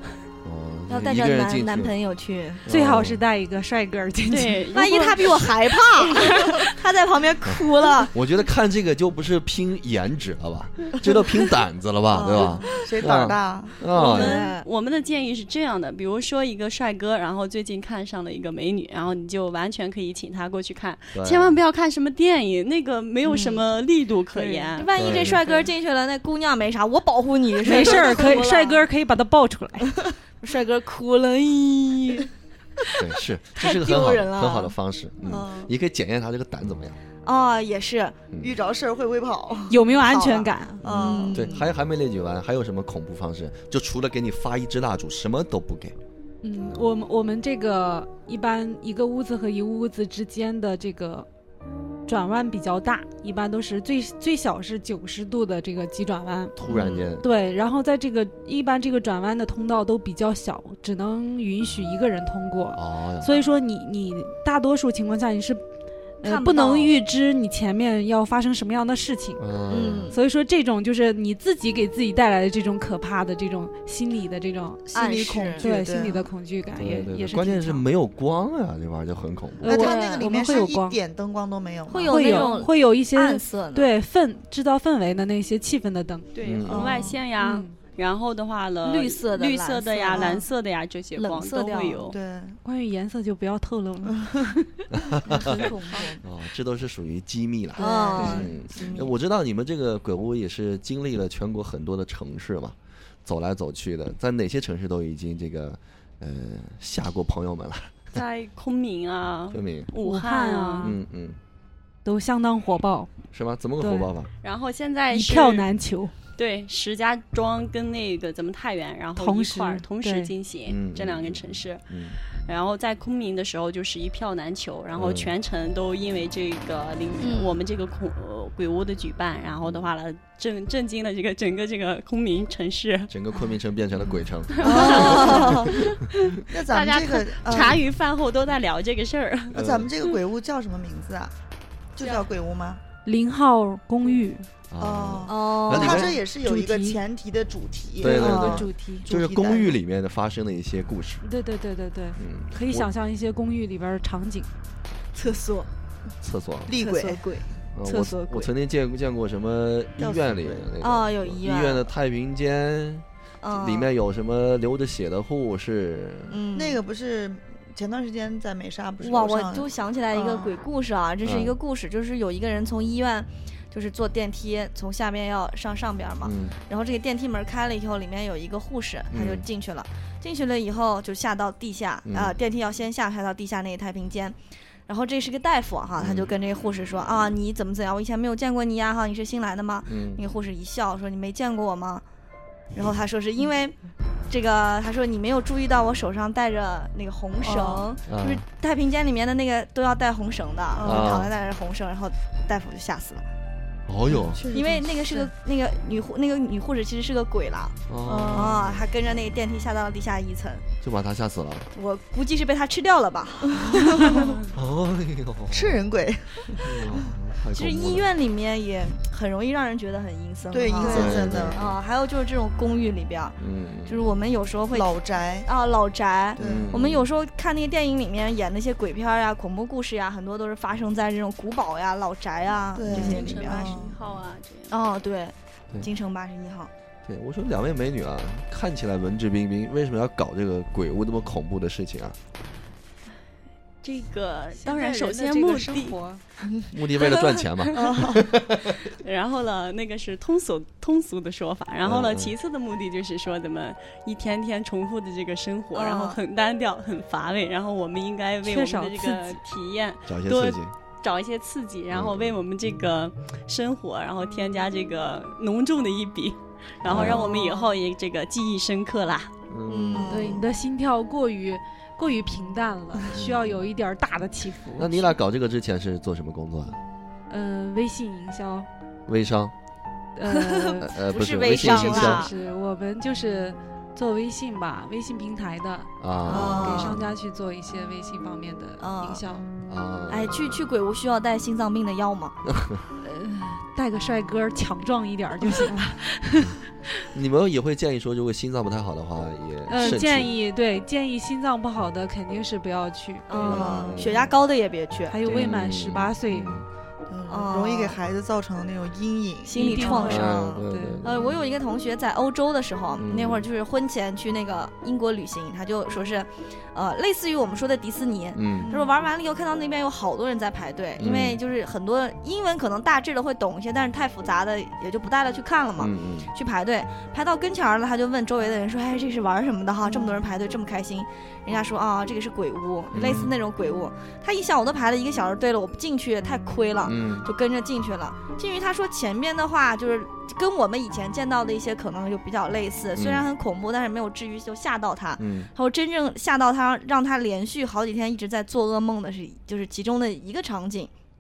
哦嗯要就是带一着个人进男去哦男朋友去，最好是带一个帅哥儿进去。对，万一他比我还怕，他在旁边哭了，我觉得看这个就不是拼颜值了吧，这都拼胆子了吧，对啊吧？ 谁胆儿大？啊我，们我们的建议是这样的，比如说一个帅哥，然后最近看上了一个美女，然后你就完全可以请他过去看，对千万不要看什么电影，那个没有什么嗯力度可言。万一这帅哥进去了，那姑娘没啥，我保护你， 没事帅儿，哥哭可以了帅哥，儿可以把他抱出来。帅哥哭了，咦对是，这太是个很好丢人了很好的方式，嗯，嗯，你可以检验他这个胆怎么样。哦，也是，遇着事儿会不会跑？有没有安全感？嗯，对，还还没列举完，还有什么恐怖方式？就除了给你发一支蜡烛，什么都不给。嗯，我们我们这个一般一个屋子和一屋子之间的这个转弯比较大，一般都是最最小是九十度的这个急转弯。嗯突然间，对，然后在这个一般这个转弯的通道都比较小，只能允许一个人通过。哦，嗯所以说你你大多数情况下你是，呃，看不不到能预知你前面要发生什么样的事情。嗯，所以说这种就是你自己给自己带来的这种可怕的这种心理的这种心理恐嗯暗惧，对心理的恐惧感也对对也对，是关键挺是强没有光啊，这玩意儿就很恐怖。呃那我它那个里我面们会是有一光点灯光都没有吗？会有会那有种会有一些暗色呢，对氛制造氛围的那些气氛的灯对，嗯红外线呀，啊，嗯然后的话了，绿色的绿色的呀，蓝色的蓝色的呀，这些冷光色都调会 有。对，关于颜色就不要透露了。 很恐怖。哦，这都是属于机密了。 哦，嗯，机密那我知道你们这个鬼屋也是经历了全国很多的城市嘛，走来走去的，在哪些城市都已经这个呃吓过朋友们了，在昆明啊，昆明，武武汉汉啊啊，嗯嗯， 都相当火爆，是吗？怎么个对火爆法？然后现在一是票难求。对石家庄跟那个咱们太原，然后同一块儿时同时对进行嗯这两个城市。嗯，然后在昆明的时候就是一票难求，然后嗯全程都因为这个灵、嗯我们这个恐、呃鬼屋的举办，然后的话呢，震震惊了这个整个这个昆明城市。整个昆明城变成了鬼城。哦哦那咱大们家这个嗯呃茶余饭后都在聊这个事儿，那咱嗯们这个鬼屋叫什么名字啊？就叫鬼屋吗？零号公寓啊，哦那里面它这也是有一个主题前提的主题，对对嗯对主题，就是主题公单寓元里面的发生的一些故事。对对对对对，嗯，可以我想象一些公寓里边儿场景。厕所厕所。厉鬼，鬼呃厕我所我鬼曾经见过见过什么医院里面的那种哦有医医院院的太平间，哦里面有什么流着血的护士，嗯那个不是前段时间在美沙不是哇，楼我上就想起来一个啊鬼故事啊，这是一嗯个故事，就是有一个人从医院，就是坐电梯从下面要上上边嘛，嗯，然后这个电梯门开了以后，里面有一个护士，他就嗯进去了，进去了以后就下到地下，嗯啊，电梯要先下下到地下那个太平间。然后这是个大夫哈，他就嗯跟这个护士说、啊，你怎么怎样？我以前没有见过你呀，哈，你是新来的吗？嗯那个护士一笑说：“你没见过我吗？”然后他说是因为这个，他说你没有注意到我手上戴着那个红绳，哦啊就是太平间里面的那个都要带红绳的，我哦躺在那儿是红绳，然后大夫就吓死了，哦哟，因为那个是个那个女护那个女护士其实是个鬼了哦，啊，她跟着那个电梯下到了地下一层，就把他吓死了。我估计是被她吃掉了吧。哦 呦， 吃 人鬼，太其实恐怖医了院里面也很容易让人觉得很阴森哈，对，阴森森对的啊，还有就是这种公寓里边儿，嗯，就是我们有时候会老宅，啊老宅。对，嗯我们有时候看那个电影里面演那些鬼片儿呀、恐怖故事呀，很多都是发生在这种古堡呀、老宅呀对这嗯 些京里城面。八十一号啊，这样。哦，对对，京城八十一号。对我说，两位美女啊，看起来文质彬彬，为什么要搞这个鬼屋那么恐怖的事情啊？这个当然，首现先在人的这目个生的，活目的为了赚钱嘛。然后呢，那个是通俗通俗的说法，然后嗯呢，嗯其次的目的就是说咱们一天天重复的这个生活，啊然后很单调、很乏味，然后我们应该嗯缺为我们少的这刺个激体验找一些多刺激，找一些刺激，然后嗯为我们这个生活，然后添加这个浓重的一笔，然后让我们以后也这个记忆深刻啦。嗯，哦对你的心跳过于过于平淡了，需要有一点儿大的起伏。那你俩搞这个之前是做什么工作啊？嗯、微信营销，微商？ 呃，呃，不不是是微微信商营啊销是我们就是做微信吧，微信平台的，啊给哦商家去做一些微信方面的营销。啊！哎，去去鬼屋需要带心脏病的药吗？带个帅哥，强壮一点儿就行了。 你们也会建议说，如果心脏不太好的话，也呃，慎建去议对建议心脏不好的肯定是不要去，嗯，嗯血压高的也别去，还有未满嗯十八岁，嗯哦嗯容易给孩子造成那种阴影。心理一定创会伤。对对对呃，我有一个同学在欧洲的时候，嗯那会儿就是婚前去那个英国旅行，他就说是，呃，类似于我们说的迪士尼。嗯他说玩完了以后，看到那边有好多人在排队，因为嗯就是很多英文可能大致的会懂一些，但是太复杂的也就不带了去看了嘛。嗯嗯去排队，排到跟前儿了，他就问周围的人说：“哎，这是玩什么的哈？这么多人排队，这么开心。”人家说：“啊，这个是鬼屋，类嗯似那种鬼屋。”他一想，我都排了一个小时队了，我不进去太亏了，嗯就跟着进去了。进去他说前边的话就是跟我们以前见到的一些可能就比较类似，虽然很恐怖，但是没有至于就吓到他。嗯还有真正吓到他，让他连续好几天一直在做噩梦的是，就是其中的一个场景。